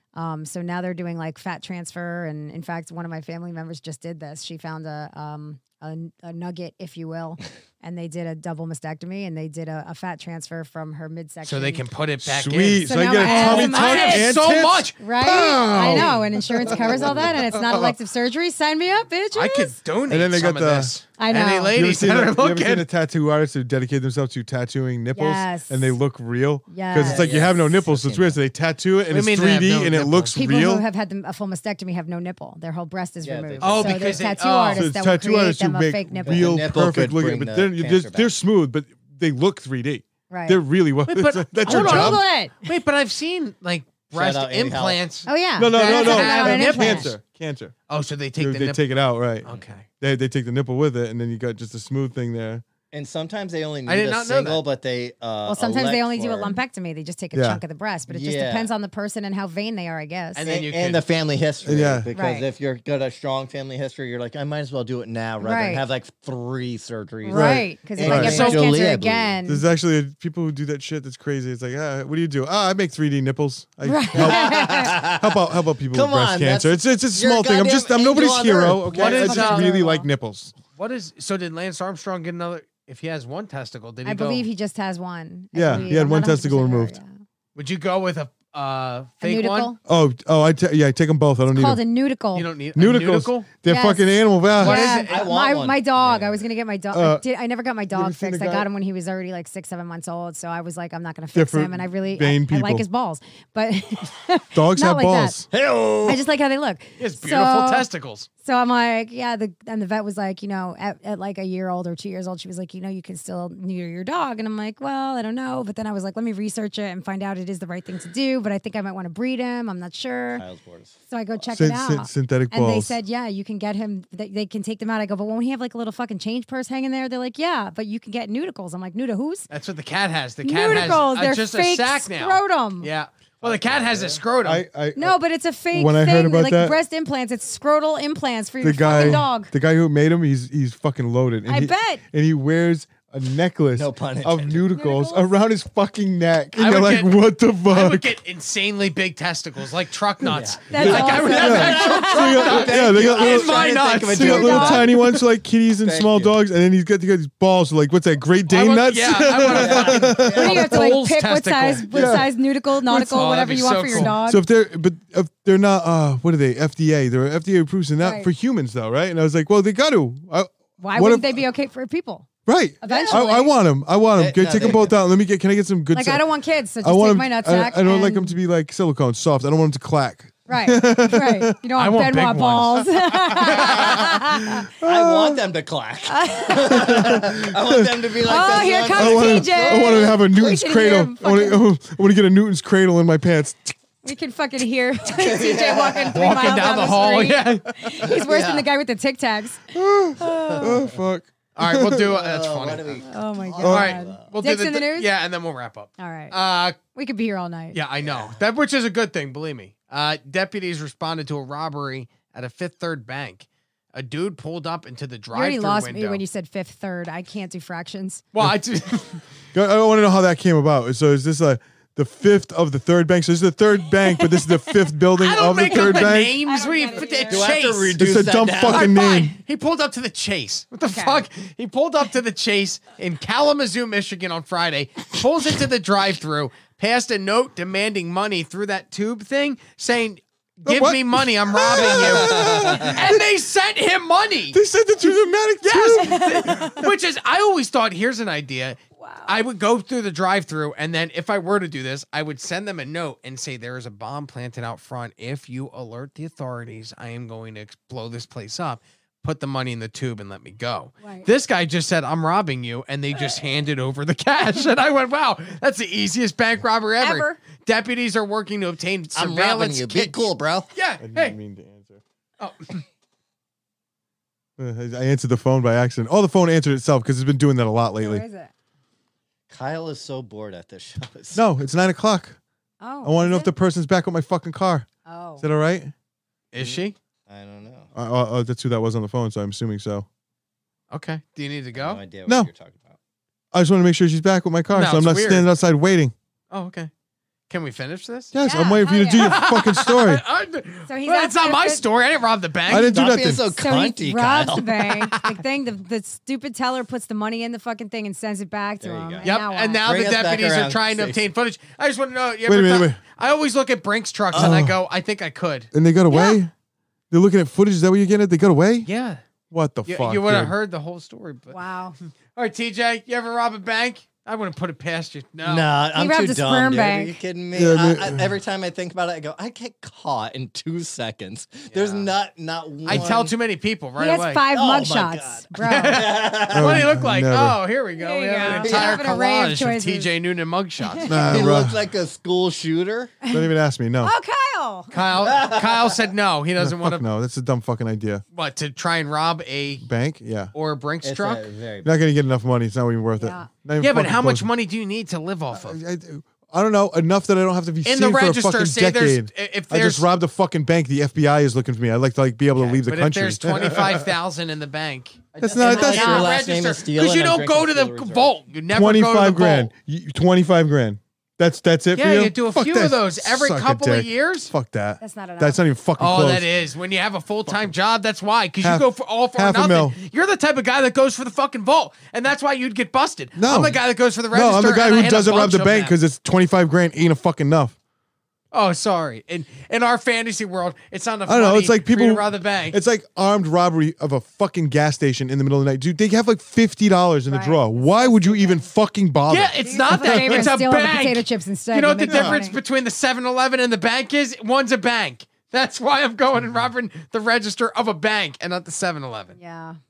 Um, so now they're doing like fat transfer, and in fact, one of my family members just did this. She found a um, a, a nugget, if you will, and they did a double mastectomy, and they did a, a fat transfer from her midsection. so they can put it back Sweet. in. So, So I now get I a have tummy to tuck buy it. and so tits? much. Right, Pow! I know, and insurance covers all that, and it's not elective surgery. Sign me up, bitch. I could donate. And then they some got of the- this. I know. You Any ever You ever, ladies seen, that are a, you ever seen looking? a tattoo artist who dedicated themselves to tattooing nipples Yes. and they look real? Because it's like you Yes. have no nipples, so Yes. it's weird. So they tattoo it and What it's do you mean they have 3D no and it nipples? looks People real. who have had them- a full mastectomy have no nipple. Their whole breast is Yeah, they removed. do. Oh, so there's because they- tattoo oh. artists so that will tattoo create artists who them a make fake nipple. real The nipple could perfect looking, bring but the they're, they're, cancer they're back. smooth, but they look 3D. right. They're really well. Wait, but- that's your hold on. job. Google it. Wait, but I've seen like breast out Andy Hall. implants. Oh yeah. No, no, That's no, what no. I got on an Nipples. implant. Cancer, cancer. Oh, so they They, take the they nip- take it out, right? Okay. They, they take the nipple with it, and then you got just a smooth thing there. And sometimes they only need I did a not know single, but they. Uh, Well, sometimes they elect only do a for- lumpectomy. They just take a Yeah. chunk of the breast, but it just Yeah. depends on the person and how vain they are, I guess. And And, then and, you could- the family history. Yeah. Because Right. if you're got a strong family history, you're like, I might as well do it now rather Right. than have like three surgeries. right. Because if I Right. get breast Angelina, I cancer believe. again, There's actually people who do that shit. That's crazy. It's like, ah, what do you do? Ah, I make 3D nipples. I help, help out, help out people Come with breast on, cancer. It's that's- it's a you're a small thing. I'm just I'm goddamn nobody's angel on hero. earth. Okay, What I is, just uh, really like nipples. What is so? Did Lance Armstrong get another? If he has one testicle, did he I go? believe he just has one. I Yeah, he believe. had I'm one not 100% testicle sure, removed. yeah. would you go with a uh, A fake one? nudicle. Oh oh, I ta- yeah, I take them both. I don't It's need called them. a nudicle. You don't need a Nudicles. nudicle? They're Yes. fucking animal. Yeah. What is yeah, it? I want my, one. my dog. Yeah. I was gonna get my dog. Uh, I, did, I never got my ever dog seen the fixed. I guy- got him when he was already like six, seven months old. So I was like, I'm not gonna fix Different him. And I really, vain I, I like people. his balls, but Dogs not like have that. balls. Hey-o. I just like how they look. He has beautiful So- testicles. So I'm like, yeah. The and the vet was like, you know, at, at like a year old or two years old, she was like, you know, you can still neuter your dog. And I'm like, well, I don't know. But then I was like, let me research it and find out it is the right thing to do. But I think I might want to breed him. I'm not sure. Kyle's bored. So I go check Syn- it out. syn- synthetic And they balls. said, yeah, you can get him. They, they can take them out. I go, but won't he have like a little fucking change purse hanging there? They're like, yeah, but you can get nudicles. I'm like, nuda who's? That's what the cat has. The cat Nudicles. has uh, they're just fake a sack now. scrotum. Yeah. Well, the cat has a scrotum. I, I No, but it's a fake When I thing. heard about like that- breast implants. It's scrotal implants for your the guy fucking dog. the guy who made him he's he's fucking loaded. And I he, bet. And he wears. A necklace No pun of intended. nudicles Nudicles? around his fucking neck, and I you're would like, get- "What the I fuck?" would get insanely big testicles, like truck nuts. That's like I would awesome. have Yeah. actual So you got- yeah, they got I little, didn't mind so nuts. you got Your little dog. tiny ones for like kitties and Thank small you. dogs, and then he's got, he got these balls. Like what's that? Great Dane I would- nuts? Yeah, I would have What do you have to like Bull's pick what testicle. size, what Yeah. size nudicle, nautical, Oh, that'd whatever be you want so for your cool. dog? so if they're but if they're not, uh, what are they? FDA? They're FDA approved, so not Right. for humans though, right? And I was like, well, they got to. I, Why what wouldn't they if- be okay for people? Right. Eventually. I, I want them. I want them. They- Can no, take them they- both out. Let me get. Can I get some good? Like sa- I don't want kids, so I just want take 'em- my nutsack. I, I don't like them and- to be like silicone soft. I don't want them to clack. Right, right. You I don't want want Benoit big ones. balls. I Ah. want them to clack. I want them to be like, Oh, this here one- comes- I Oh, want. TJ. I want to have a Newton's can hear cradle. him I want to. I want to get a Newton's cradle in my pants. we can fucking hear CJ walking three walking miles down, the hall. street. Yeah. He's worse than Yeah. the guy with the Tic Tacs. Oh fuck. All right, we'll do. Uh, that's Oh, funny. what do we- Oh my god. All right, we'll Dicks do in the news? Yeah, and then we'll wrap up. All right. Uh, we could be here all night. yeah, I know that, which is a good thing, believe me. Uh, deputies responded to a robbery at a Fifth Third Bank. A dude pulled up into the You already drive-thru lost window. me when you said fifth, third. I can't do fractions. well, I do- I want to know how that came about. So is this a the fifth of the third bank? So this is the third bank, but this is the fifth building I don't of the make third up the bank. names. I don't We get it put the either. chase. Do I have to redo- It's a Reduce that dumb down. All right, fucking fine. name. He pulled up to the chase. What the Okay. fuck? He pulled up to the chase in Kalamazoo, Michigan on Friday, pulls into the drive thru, passed a note demanding money through that tube thing, saying, Give what? me money, I'm robbing you. and they sent him money. They sent it to dramatic too. Yes. Which is, I always thought, here's an idea. I would go through the drive through and then if I were to do this, I would send them a note and say, there is a bomb planted out front. If you alert the authorities, I am going to ex- blow this place up. Put the money in the tube and let me go. Right. This guy just said, I'm robbing you. And they just handed over the cash. And I went, wow, that's the easiest bank robber ever. Ever. Deputies are working to obtain I'm robbing surveillance you. Be kit- cool, bro. Yeah. I didn't Hey. mean to answer. Oh. Uh, I answered the phone by accident. Oh, the phone answered itself because it's been doing that a lot Where lately. is it? Kyle is so bored at this show. It's- No, it's nine o'clock. Oh. I want to is know if the it? person's back with my fucking car. Oh. Is that all right? Is she? I don't know. Uh, uh, uh, that's who that was on the phone, so I'm assuming so. Okay. Do you need to I go? have No idea what No. you're talking about. I just want to make sure she's back with my car, No, so I'm it's not weird. standing outside waiting. Oh, okay. Can we finish this? Yes, Yeah, I'm waiting for you to hell do your yeah. fucking story. I- So he's well, it's not asking my if it- story. I didn't rob the bank. I didn't do Stop nothing. being so So he cunty, robs Kyle. the bank. the thing, the, the stupid teller puts the money in the fucking thing and sends it back to There you him. go. And Yep, now and what? now Bring the us back deputies are around, trying to Stacey. obtain footage. I just want to know. You Wait a ever minute, thought- wait. I always look at Brinks trucks and I Oh. go, I think I could. And they got away. They're looking at footage. Is that what you're getting at? They got away. Yeah, What the you, fuck? would have dude? heard the whole story. But wow. all right, TJ, you ever rob a bank? I wouldn't put it past you. No, Nah, He I'm robbed too a sperm dumb, dude. Are bank. you kidding me? Yeah, I- but- I- every time I think about it, I go, I get caught in two seconds. There's Yeah. not not one. I tell too many people right he has away. five Oh my mugshots, God. bro. Oh, What do you look like? never. Oh, here we go. There we you have an go. entire Have an array of collage of choices. TJ Noonan mugshots. Nah, he bro. looks like a school shooter. Don't even ask me. No. oh, Kyle. Kyle, Kyle said no. He doesn't want Fuck to no, that's a dumb fucking idea. what to try and rob a Bank, yeah. or a Brinks It's truck. a very You're not gonna get enough money. It's not even worth Yeah. it. Not even yeah, but fucking how much close. money do you need to live off of? I, I- I don't know enough that I don't have to be In seen the for a register, fucking say there's decade. if I there's just robbed a fucking bank. The FBI is looking for me. I'd like to like be able to leave the but country. if there's twenty five thousand in the bank, That's not- Am I that's not your last name is Steele because you and I'm don't go to drinking the Steele Reserve. vault. You never go to the twenty-five grand. vault. You- Twenty-five grand. That's that's it for Yeah, you. you do a Fuck few that. of those every Suck a couple of dick. years. Fuck that. That's not enough. That's not even fucking Oh, close. that is when you have a full time job. That's why, because you Half- go for all for half a mil. nothing. You're the type of guy that goes for the fucking vault, and that's why you'd get busted. No. I'm the guy that goes for the register. No, I'm the guy and I who hit a doesn't rob bunch the of bank them. because it's twenty-five grand ain't a fucking enough. Oh, sorry. In in our fantasy world, it's not enough. I don't know. money It's like for you to people rob the bank. It's like armed robbery of a fucking gas station in the middle of the night, dude. They have like fifty dollars in the Right. drawer. Why would you even fucking bother? yeah, it's not that. Favorite, It's a steal all the potato bank. chips instead. You know You'll what the make more difference money. between the 7-Eleven and the bank is? One's a bank. That's why I'm going Mm-hmm. and robbing the register of a bank and not the 7-Eleven. Yeah.